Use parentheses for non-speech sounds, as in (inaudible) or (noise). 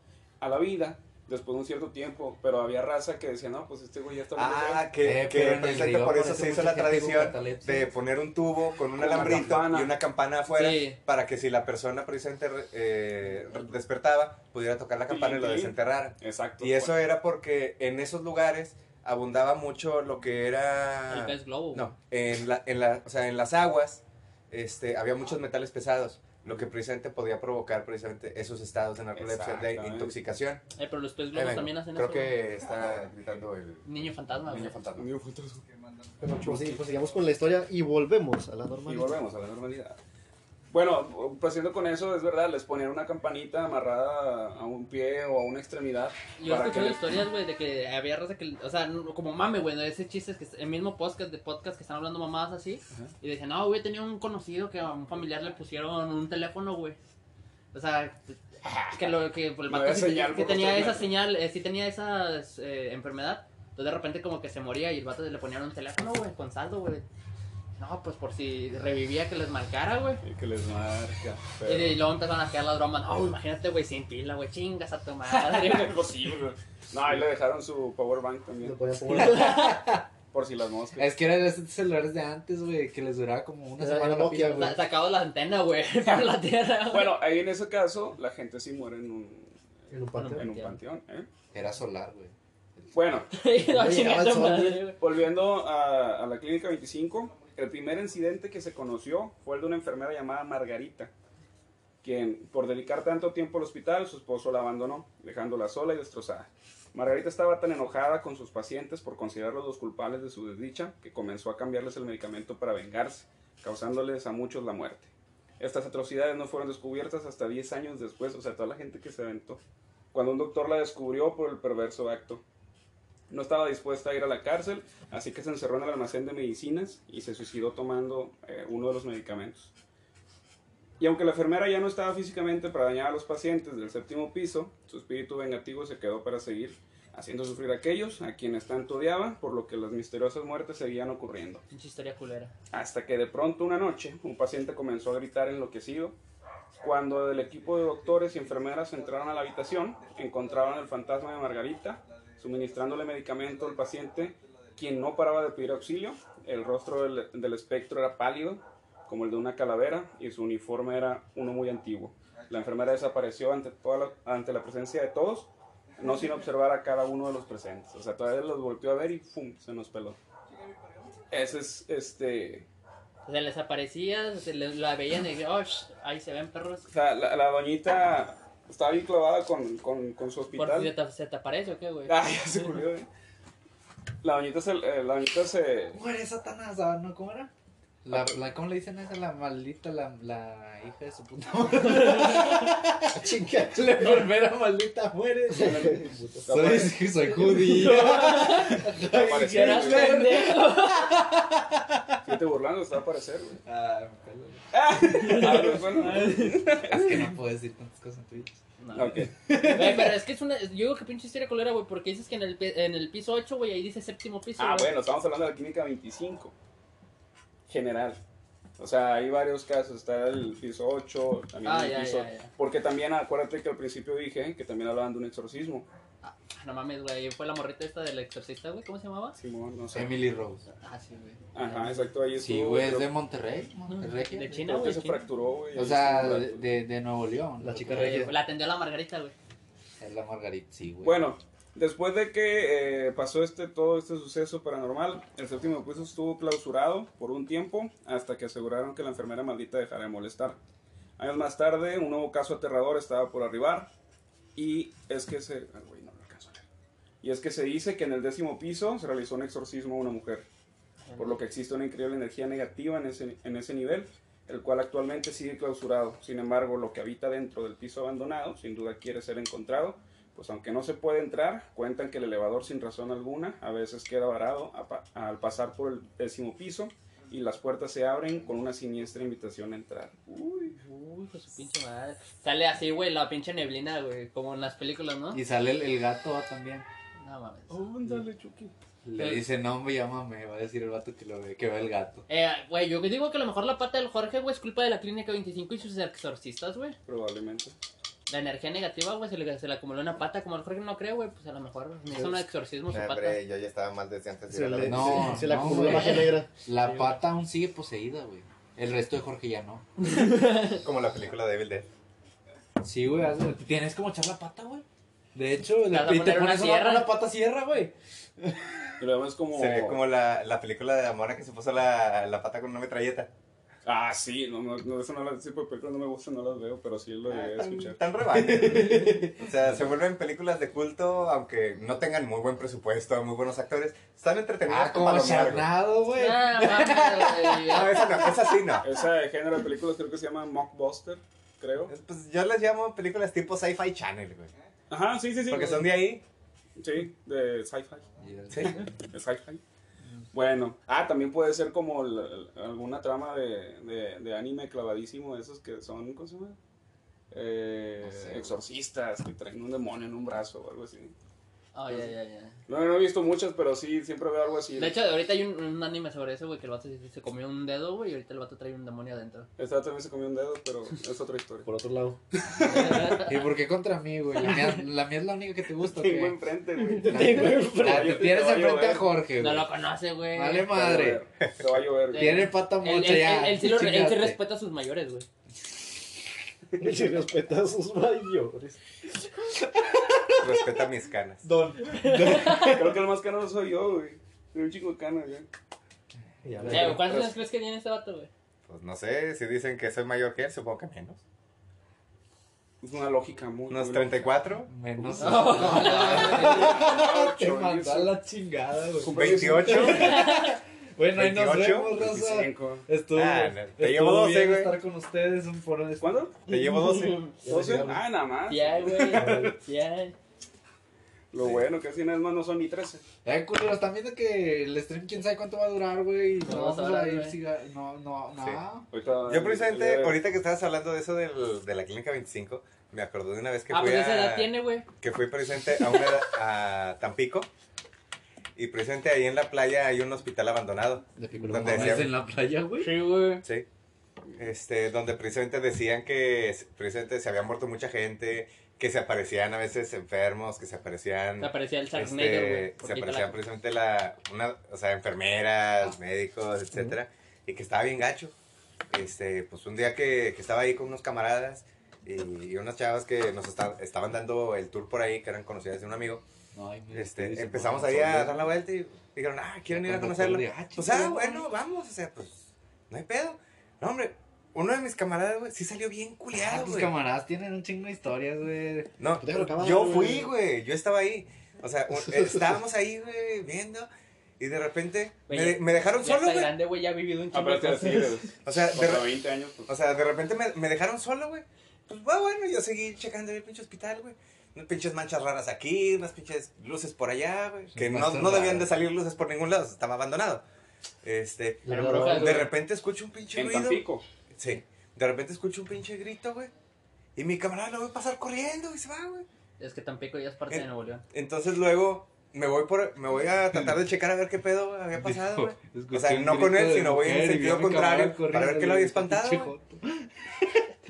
a la vida después de un cierto tiempo, pero había raza que decía, no, pues este güey ya está muerto". Ah, que, Eh, que pero en el precisamente río por eso aparece se hizo mucha la gente con tradición catalepsia. de poner un tubo Con con un una alambrito campana. y una campana afuera Sí. para que si la persona precisamente re- eh, re- despertaba, pudiera tocar la campana y lo Sí. desenterrara. Exacto. Y eso era porque en esos lugares abundaba mucho lo que El era... pez globo. No, en, la, en, la, o sea, en las aguas este, había Ah. muchos metales pesados, lo que precisamente podía provocar precisamente esos estados de narcolepsia, de Exactamente. intoxicación. Eh, pero los pez Eh, globos vengo. también hacen Creo eso. ¿no? que está gritando el Niño fantasma, güey. niño fantasma. Amigo fantasma. Pues sí, pues sigamos con la historia y volvemos a la Y normalidad. volvemos a la normalidad. Bueno, pasando con eso, es verdad, les ponían una campanita amarrada a un pie o a una extremidad. Yo he para que escuchado les- historias, güey, de que había raza que, o sea, no- como mame, güey, ¿no? ese chiste es que el mismo podcast de podcast que están hablando mamadas así, y decían, no, güey, tenía un conocido que a un familiar le pusieron un teléfono, güey. O sea, que lo que el vato había sí- señal por que los tenía tres esa metros. señal, eh, sí tenía esa eh, enfermedad, entonces de repente como que se moría y el vato le ponían un teléfono, güey, con saldo, güey. No, pues por si revivía que les marcara, güey. Y que les marca. (laughs) Y, pero- y luego empezaron a quedar las bromas. No, imagínate, güey, sin pila, güey, chingas a tu (laughs) madre, güey. Pues sí, güey. No, ahí le dejaron su power bank Le también, ponía pobre- por si las moscas. Es que eran los celulares de antes, güey, que les duraba como una Era- semana era la Nokia, pila. güey. Sa- Sacado la antena, güey, (laughs) por la tierra. güey. Bueno, ahí en ese caso, la gente sí muere en un, En un panteón. en un panteón. ¿eh? Era solar, güey. Bueno, Y (laughs) la Oye, chingada avanzó, madre, güey. güey. volviendo a, a la clínica 25, el primer incidente que se conoció fue el de una enfermera llamada Margarita, quien por dedicar tanto tiempo al hospital, su esposo la abandonó, dejándola sola y destrozada. Margarita estaba tan enojada con sus pacientes por considerarlos los culpables de su desdicha que comenzó a cambiarles el medicamento para vengarse, causándoles a muchos la muerte. Estas atrocidades no fueron descubiertas hasta 10 años después, o sea, toda la gente que se aventó, cuando un doctor la descubrió por el perverso acto. No estaba dispuesta a ir a la cárcel, así que se encerró en el almacén de medicinas y se suicidó tomando eh, uno de los medicamentos. Y aunque la enfermera ya no estaba físicamente para dañar a los pacientes del séptimo piso, su espíritu vengativo se quedó para seguir haciendo sufrir a aquellos a quienes tanto odiaba, por lo que las misteriosas muertes seguían ocurriendo. Pinche historia culera. Hasta que de pronto una noche un paciente comenzó a gritar enloquecido. Cuando el equipo de doctores y enfermeras entraron a la habitación, encontraron el fantasma de Margarita suministrándole medicamento al paciente, quien no paraba de pedir auxilio. El rostro del, del espectro era pálido, como el de una calavera, y su uniforme era uno muy antiguo. La enfermera desapareció ante, toda la, ante la presencia de todos, no sin observar a cada uno de los presentes. O sea, todavía los volteó a ver y ¡fum! se nos peló. Ese es este. Se les aparecía, se les, la veían y oh, sh, ahí se ven perros. O sea, la, la doñita estaba bien clavada con, con, con su Por si se (laughs) hospital. te, se te aparece o qué, güey. Ah, ya se murió, eh. La doñita se. eh, la doñita se. Muere Satanás, ah, ¿no? ¿Cómo era? La, la, ¿Cómo le dicen a esa? La maldita, la, la hija de su (laughs) puta madre. Chinga. La enfermera maldita muere. (laughs) Soy, Apare- soy judía. apareció, Si eras güey. (laughs) pendejo. Sí, te burlando, está a aparecer, güey. Ah, me pelo. Ah, pues, bueno. es que no puedo decir tantas cosas en Twitch. No. Ok. Güey, pero es que es una. Yo digo que pinche historia culera, güey, porque dices que en el, pi- en el piso 8, güey, ahí dice séptimo piso. Ah, güey. bueno, estamos hablando de la química 25. General. O sea, hay varios casos. Está el piso 8, también Ah, el ya, piso. ya, ya. Porque también, acuérdate que al principio dije que también hablaban de un exorcismo. Ah, No mames, güey. Fue la morrita esta del exorcista, güey. ¿Cómo se llamaba? Simón, no sé. Emily Rose. Ah, sí, güey. Ajá, Este, exacto, ahí Sí, estuvo, güey, es creo- de Monterrey. Monterrey. De China, creo que güey. se China. fracturó, güey. O ahí sea, está. de, de Nuevo León. La chica Eh, regia. La atendió la Margarita, güey. Es la Margarita, sí, güey. Bueno, después de que eh, pasó este todo este suceso paranormal, el séptimo piso estuvo clausurado por un tiempo hasta que aseguraron que la enfermera maldita dejara de molestar. Años más tarde, un nuevo caso aterrador estaba por arribar y es que se ah, güey, no lo alcanzo a leer. y es que se dice que en el décimo piso se realizó un exorcismo a una mujer, por lo que existe una increíble energía negativa en ese, en ese nivel, el cual actualmente sigue clausurado. Sin embargo, lo que habita dentro del piso abandonado, sin duda quiere ser encontrado pues aunque no se puede entrar, cuentan que el elevador sin razón alguna a veces queda varado a pa- al pasar por el décimo piso y las puertas se abren con una siniestra invitación a entrar. Uy, Uy, pues su pinche madre. Sale así, güey, la pinche neblina, güey. Como en las películas, ¿no? Y sale el, el gato ah, también. No mames. ándale, Chucky. Le dice, no, me llámame. Va a decir el vato que lo ve, que ve el gato. Eh, güey, yo digo que a lo mejor la pata del Jorge, güey, es culpa de la Clínica 25 y sus exorcistas, güey. Probablemente. La energía negativa, güey, se le, se le acumuló en la pata. Como el Jorge no cree, güey, pues a lo mejor me hizo un exorcismo su No, pata. hombre, yo ya estaba mal desde antes de Se ir a la le, verga. No, se, se le no, acumuló güey. magia negra. La Sí, pata aún sigue poseída, güey. El resto de Jorge ya no. Como la película de Evil Dead. Sí, güey. hazle- Tienes como echar la pata, güey. De hecho, vas a le, y te poner una pones una, sierra. una pata sierra, güey. Y lo vemos como... Se ve como la, la película de la mona que se puso la, la pata con una metralleta. Ah, sí, no, no, no, eso no, las- ese tipo de películas no me gustan, no las veo, pero sí lo Ah, llegué a Tan, escuchar. (laughs) tan rebane. O sea, se vuelven películas de culto, aunque no tengan muy buen presupuesto, muy buenos actores. Están entretenidas Ah, con como palomear, güey. charnado, güey. Ah, mames, güey. No, esa no, esa sí no. Esa de género de películas creo que se llama Mockbuster, creo. Es- Pues yo las llamo películas tipo Sci-Fi Channel, güey. Ajá, sí, sí, sí. Porque son de ahí. Sí, de sci-fi. Sí. Es hi-fi. Bueno, ah, también puede ser como el- el- alguna trama de, de, de anime clavadísimo, de esos que son, ¿cómo se llama? Eh, No sé, güey. exorcistas que traen un demonio en un brazo o algo así. Ay, ay, ay, ay. No, no he visto muchas, pero sí, siempre veo algo así. De hecho, ahorita hay un, un anime sobre eso, güey, que el vato se, se comió un dedo, güey, y ahorita el vato trae un demonio adentro. Esta también se comió un dedo, pero es otra historia. (laughs) Por otro lado. (laughs) ¿Y por qué contra mí, güey? La mía, la mía es la única que te gusta, Tengo güey. enfrente, güey. La, la- Te la- tienes va a llover. enfrente a Jorge, No güey. lo conoce, güey. Vale Él- madre. Se va a llover, güey. Tiene pata Él, mocha él- ya. él sí lo- él sí chingaste. respeta a sus mayores, güey. Se respeta a sus mayores. Respeta mis canas. Don. Creo que el más caro soy yo, güey. Soy un chico cana, güey. Ya, Eh, güey, güey. ¿Cuántos años crees que tiene este vato, güey? Pues no sé, si dicen que soy mayor que él, supongo que menos. Es una lógica muy... Unos Unos 34, (laughs) Menos. Te mandó a 38, la chingada, güey. 28. Bueno, ahí nos 28, vemos, raza. 25. Estuvo, Ah, no, te estuvo llevo 12, bien güey. estar con ustedes un foro de... ¿Cuándo? Te llevo 12. ¿12? Ah, nada más. Ya, güey. Ya. Lo bueno que así nada más no son ni 13. Eh, culeros, están viendo que el stream quién sabe cuánto va a durar, güey. y No Dos vamos a horas, ir güey. siga- No, no, no. Sí. Ahorita- Yo precisamente, ya- ahorita que estabas hablando de eso del- de la clínica 25, me acordé de una vez que Ah, fui pues a... esa edad tiene, güey. que fui presente a, una, a Tampico y presente ahí en la playa hay un hospital abandonado, De No te mames decía. en la playa, güey. Sí, güey. ¿sí? Este, donde precisamente decían que s- precisamente se había muerto mucha gente, que se aparecían a veces enfermos, que se aparecían... Se aparecía el Zack este, Snyder, güey. se porque aparecían la- precisamente la, una, o sea, enfermeras, médicos, etcétera, y que estaba bien gacho. Este, pues un día que, que estaba ahí con unos camaradas y, y unas chavas que nos esta- estaban dando el tour por ahí, que eran conocidas de un amigo, No, ay, me- Este, dice, empezamos no, ahí a solo- dar la vuelta y dijeron, ah, quieren ir a Cuando conocerlo. fue de gacho, Pues, ah, güey. bueno, vamos, o sea, pues, no hay pedo. No, hombre, uno de mis camaradas, güey, sí salió bien Ah, culiado, tus güey. camaradas tienen un chingo de historias, güey. No, Déjalo acabar, yo güey. fui, güey, yo estaba ahí. O sea, un- eh, estábamos ahí, güey, viendo, y de repente me, Güey, me dejaron Ya solo, está güey. grande, güey, ya ha vivido un Ah, chingo pero de te así, cosas. de- O sea, de, contra re- 20 años. pues. o sea, de repente me, me dejaron solo, güey. Pues, va, bueno, yo seguí checando el pinche hospital, güey. Unas pinches manchas raras aquí, unas pinches luces por allá, güey. Que no, pastor no debían raro. de salir luces por ningún lado, estaba abandonado. Este, Pero No, brujas, De güey. repente escucho un pinche en ruido. Tampico. Sí. De repente escucho un pinche grito, güey. Y mi camarada lo ve pasar corriendo y se va, güey. Es que Tampico ya es parte de Nuevo León. Entonces luego me voy por me voy a tratar de checar a ver qué pedo (laughs) güey, había pasado, güey. Escuché O sea, un no con grito él, de sino voy en mujer y vi sentido a mi camarada contrario corriendo para ver qué y dije, lo había espantado. "Pinche güey". joto".